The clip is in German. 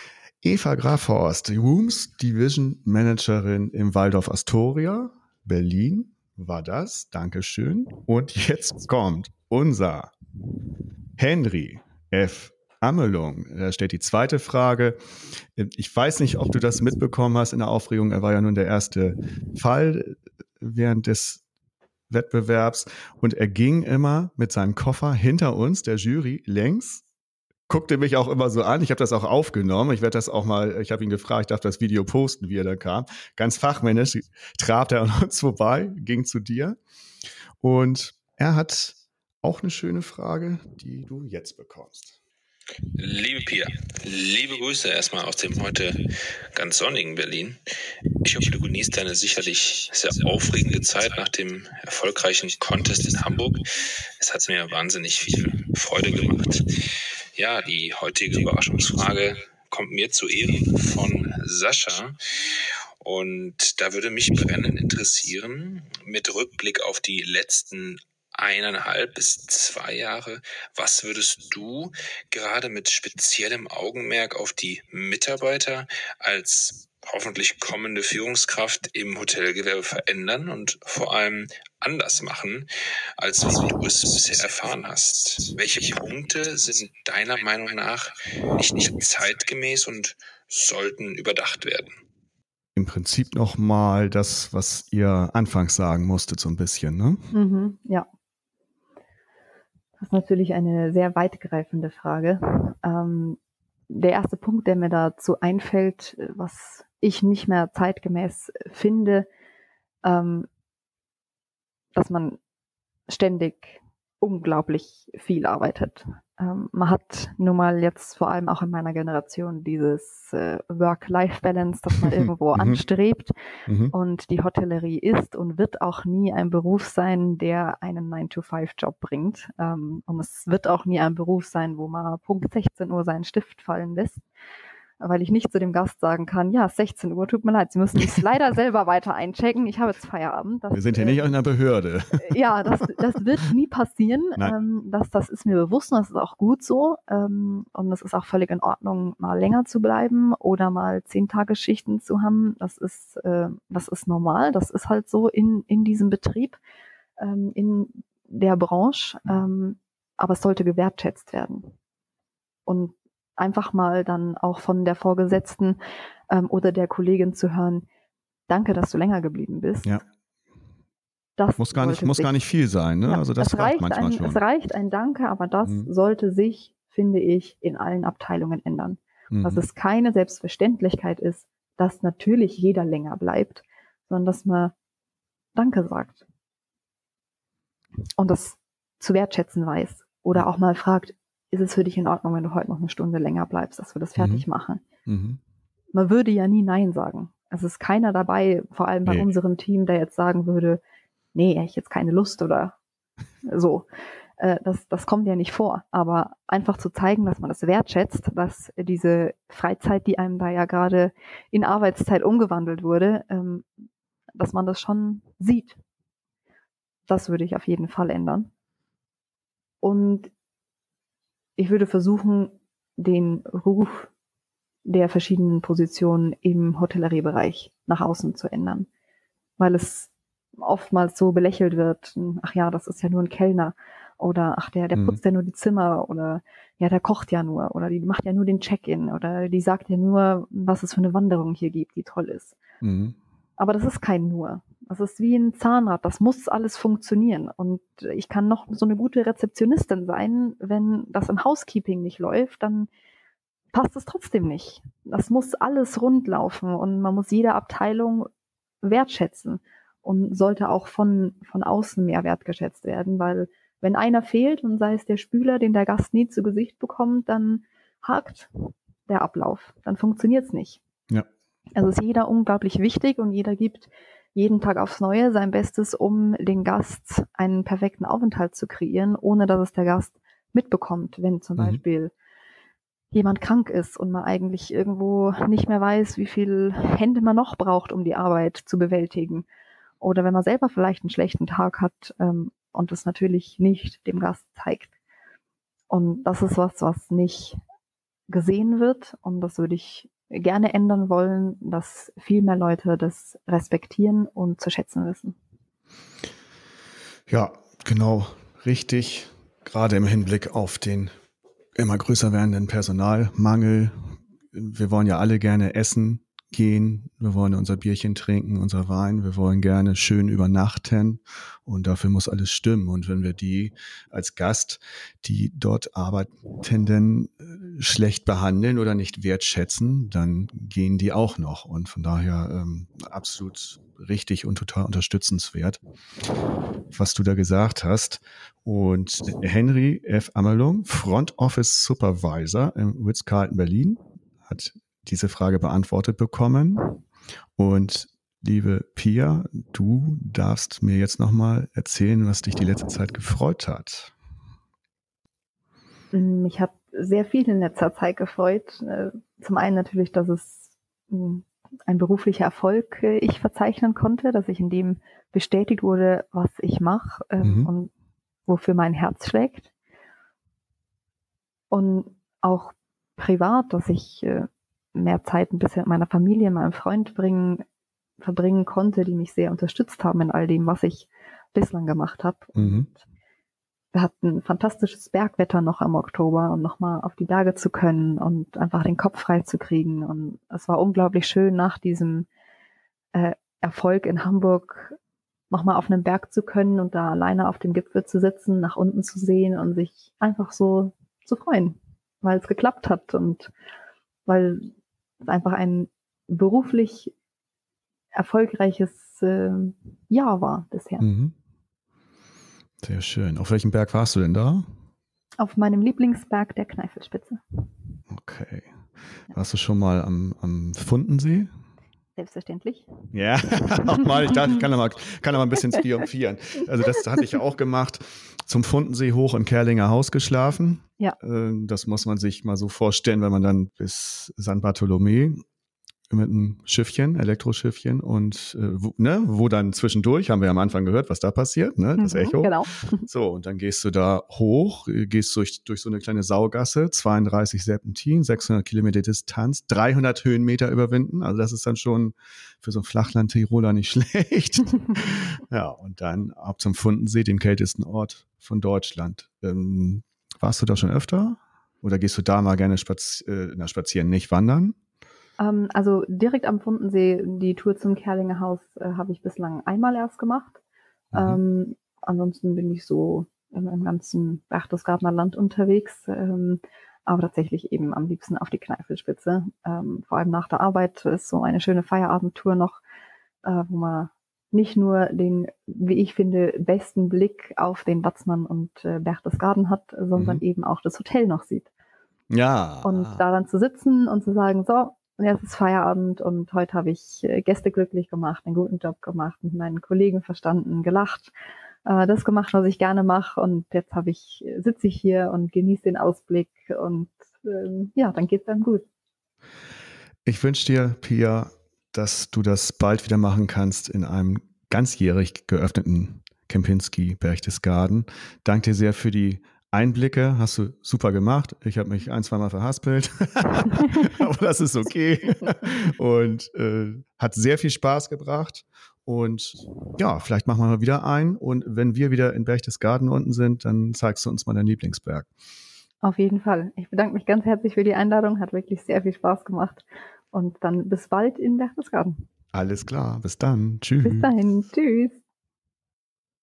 Eva Grafhorst, Rooms Division Managerin im Waldorf Astoria, Berlin, war das. Dankeschön. Und jetzt kommt unser Henry F. Amelung. Da steht die zweite Frage. Ich weiß nicht, ob du das mitbekommen hast in der Aufregung. Er war ja nun der erste Fall während des Wettbewerbs und er ging immer mit seinem Koffer hinter uns, der Jury, längs guckte mich auch immer so an. Ich habe das auch aufgenommen. Ich werde das auch mal, ich habe ihn gefragt, ich darf das Video posten, wie er da kam. Ganz fachmännisch traf er an uns vorbei, ging zu dir. Und er hat auch eine schöne Frage, die du jetzt bekommst. Liebe Pia, liebe Grüße erstmal aus dem heute ganz sonnigen Berlin. Ich hoffe, du genießt deine sicherlich sehr aufregende Zeit nach dem erfolgreichen Contest in Hamburg. Es hat mir wahnsinnig viel Freude gemacht. Ja, die heutige Überraschungsfrage kommt mir zu Ehren von Sascha. Und da würde mich brennend interessieren, mit Rückblick auf die letzten eineinhalb bis zwei Jahre. Was würdest du gerade mit speziellem Augenmerk auf die Mitarbeiter als hoffentlich kommende Führungskraft im Hotelgewerbe verändern und vor allem anders machen, als wie du es bisher erfahren hast? Welche Punkte sind deiner Meinung nach nicht mehr zeitgemäß und sollten überdacht werden? Im Prinzip nochmal das, was ihr anfangs sagen musstet, so ein bisschen, ne? Mhm, ja, das ist natürlich eine sehr weitgreifende Frage. Ähm, der erste Punkt, der mir dazu einfällt, was ich nicht mehr zeitgemäß finde, ähm, dass man ständig unglaublich viel arbeitet. Ähm, man hat nun mal jetzt vor allem auch in meiner Generation dieses äh, Work-Life-Balance, das man irgendwo mhm. anstrebt. Mhm. Und die Hotellerie ist und wird auch nie ein Beruf sein, der einen 9-to-5-Job bringt. Ähm, und es wird auch nie ein Beruf sein, wo man Punkt 16 Uhr seinen Stift fallen lässt weil ich nicht zu dem Gast sagen kann, ja, 16 Uhr, tut mir leid, Sie müssen es leider selber weiter einchecken. Ich habe jetzt Feierabend. Das, Wir sind ja nicht äh, in einer Behörde. Äh, ja, das, das wird nie passieren. Ähm, das, das ist mir bewusst und das ist auch gut so. Ähm, und es ist auch völlig in Ordnung, mal länger zu bleiben oder mal zehn Tage Schichten zu haben. Das ist, äh, das ist normal. Das ist halt so in, in diesem Betrieb, ähm, in der Branche. Ähm, aber es sollte gewertschätzt werden. Und einfach mal dann auch von der Vorgesetzten ähm, oder der Kollegin zu hören, danke, dass du länger geblieben bist. Ja. Das muss gar nicht, muss gar nicht viel sein, ne? Ja, also das reicht manchmal ein, schon. Es reicht ein Danke, aber das mhm. sollte sich, finde ich, in allen Abteilungen ändern. Mhm. Dass es keine Selbstverständlichkeit ist, dass natürlich jeder länger bleibt, sondern dass man Danke sagt. Und das zu wertschätzen weiß. Oder auch mal fragt, ist es für dich in Ordnung, wenn du heute noch eine Stunde länger bleibst, dass wir das fertig mhm. machen? Mhm. Man würde ja nie Nein sagen. Es ist keiner dabei, vor allem bei nee. unserem Team, der jetzt sagen würde, nee, ich jetzt keine Lust oder so. Äh, das, das kommt ja nicht vor. Aber einfach zu zeigen, dass man das wertschätzt, dass diese Freizeit, die einem da ja gerade in Arbeitszeit umgewandelt wurde, ähm, dass man das schon sieht. Das würde ich auf jeden Fall ändern. Und ich würde versuchen, den Ruf der verschiedenen Positionen im Hotelleriebereich nach außen zu ändern, weil es oftmals so belächelt wird, ach ja, das ist ja nur ein Kellner oder ach der, der mhm. putzt ja nur die Zimmer oder ja, der kocht ja nur oder die macht ja nur den Check-in oder die sagt ja nur, was es für eine Wanderung hier gibt, die toll ist. Mhm. Aber das ist kein nur. Das ist wie ein Zahnrad. Das muss alles funktionieren. Und ich kann noch so eine gute Rezeptionistin sein. Wenn das im Housekeeping nicht läuft, dann passt es trotzdem nicht. Das muss alles rund laufen und man muss jede Abteilung wertschätzen und sollte auch von, von außen mehr wertgeschätzt werden, weil wenn einer fehlt und sei es der Spüler, den der Gast nie zu Gesicht bekommt, dann hakt der Ablauf. Dann funktioniert es nicht. Ja. Also ist jeder unglaublich wichtig und jeder gibt jeden Tag aufs Neue sein Bestes, um den Gast einen perfekten Aufenthalt zu kreieren, ohne dass es der Gast mitbekommt, wenn zum mhm. Beispiel jemand krank ist und man eigentlich irgendwo nicht mehr weiß, wie viel Hände man noch braucht, um die Arbeit zu bewältigen. Oder wenn man selber vielleicht einen schlechten Tag hat ähm, und es natürlich nicht dem Gast zeigt. Und das ist was, was nicht gesehen wird und das würde ich gerne ändern wollen, dass viel mehr Leute das respektieren und zu schätzen wissen. Ja, genau, richtig. Gerade im Hinblick auf den immer größer werdenden Personalmangel. Wir wollen ja alle gerne essen gehen, wir wollen unser Bierchen trinken, unser Wein, wir wollen gerne schön übernachten und dafür muss alles stimmen. Und wenn wir die als Gast, die dort Arbeitenden äh, schlecht behandeln oder nicht wertschätzen, dann gehen die auch noch. Und von daher ähm, absolut richtig und total unterstützenswert, was du da gesagt hast. Und Henry F. Amelung, Front Office Supervisor im Ritz-Carlton Berlin, hat diese Frage beantwortet bekommen. Und liebe Pia, du darfst mir jetzt nochmal erzählen, was dich die letzte Zeit gefreut hat. Mich hat sehr viel in letzter Zeit gefreut. Äh, zum einen natürlich, dass es hm, ein beruflicher Erfolg äh, ich verzeichnen konnte, dass ich in dem bestätigt wurde, was ich mache ähm, mhm. und wofür mein Herz schlägt. Und auch privat, dass ich äh, mehr Zeit ein bisschen mit meiner Familie, meinem Freund bringen, verbringen konnte, die mich sehr unterstützt haben in all dem, was ich bislang gemacht habe. Mhm. Wir hatten fantastisches Bergwetter noch im Oktober und nochmal auf die Berge zu können und einfach den Kopf frei zu kriegen. Und es war unglaublich schön, nach diesem äh, Erfolg in Hamburg nochmal auf einem Berg zu können und da alleine auf dem Gipfel zu sitzen, nach unten zu sehen und sich einfach so zu freuen, weil es geklappt hat und weil einfach ein beruflich erfolgreiches äh, Jahr war bisher. Mhm. Sehr schön. Auf welchem Berg warst du denn da? Auf meinem Lieblingsberg der Kneifelspitze. Okay. Warst du schon mal am, am Fundensee? Selbstverständlich. Ja, auch mal. Ich dachte, ich kann da mal, kann da mal ein bisschen triumphieren. Also das hatte ich ja auch gemacht. Zum Fundensee hoch im Kerlinger Haus geschlafen. Ja. Ähm, das muss man sich mal so vorstellen, wenn man dann bis San Bartolomé mit einem Schiffchen, Elektroschiffchen und äh, wo, ne, wo dann zwischendurch, haben wir am Anfang gehört, was da passiert, ne, das mhm, Echo. Genau. So, und dann gehst du da hoch, gehst durch, durch so eine kleine Saugasse, 32 Serpentin, 600 Kilometer Distanz, 300 Höhenmeter überwinden, also das ist dann schon für so ein Flachland-Tiroler nicht schlecht. ja, und dann ab zum Fundensee, dem kältesten Ort von Deutschland. Ähm, warst du da schon öfter? Oder gehst du da mal gerne spaz äh, na, spazieren, nicht wandern? Ähm, also direkt am Fundensee, die Tour zum Kerlinger Haus äh, habe ich bislang einmal erst gemacht. Mhm. Ähm, ansonsten bin ich so im, im ganzen Berchtesgadener Land unterwegs. Ähm, aber tatsächlich eben am liebsten auf die Kneifelspitze. Ähm, vor allem nach der Arbeit ist so eine schöne Feierabendtour noch, äh, wo man nicht nur den, wie ich finde, besten Blick auf den Watzmann und äh, Berchtesgaden hat, sondern mhm. eben auch das Hotel noch sieht. Ja. Und da dann zu sitzen und zu sagen, so, und jetzt ist Feierabend und heute habe ich äh, Gäste glücklich gemacht, einen guten Job gemacht, mit meinen Kollegen verstanden, gelacht, äh, das gemacht, was ich gerne mache und jetzt habe ich, sitze ich hier und genieße den Ausblick und ähm, ja, dann geht es dann gut. Ich wünsche dir, Pia, dass du das bald wieder machen kannst in einem ganzjährig geöffneten Kempinski Berchtesgaden. Danke dir sehr für die Einblicke hast du super gemacht. Ich habe mich ein, zweimal verhaspelt, aber das ist okay. Und äh, hat sehr viel Spaß gebracht. Und ja, vielleicht machen wir mal wieder ein. Und wenn wir wieder in Berchtesgaden unten sind, dann zeigst du uns mal deinen Lieblingsberg. Auf jeden Fall. Ich bedanke mich ganz herzlich für die Einladung. Hat wirklich sehr viel Spaß gemacht. Und dann bis bald in Berchtesgaden. Alles klar. Bis dann. Tschüss. Bis dahin. Tschüss.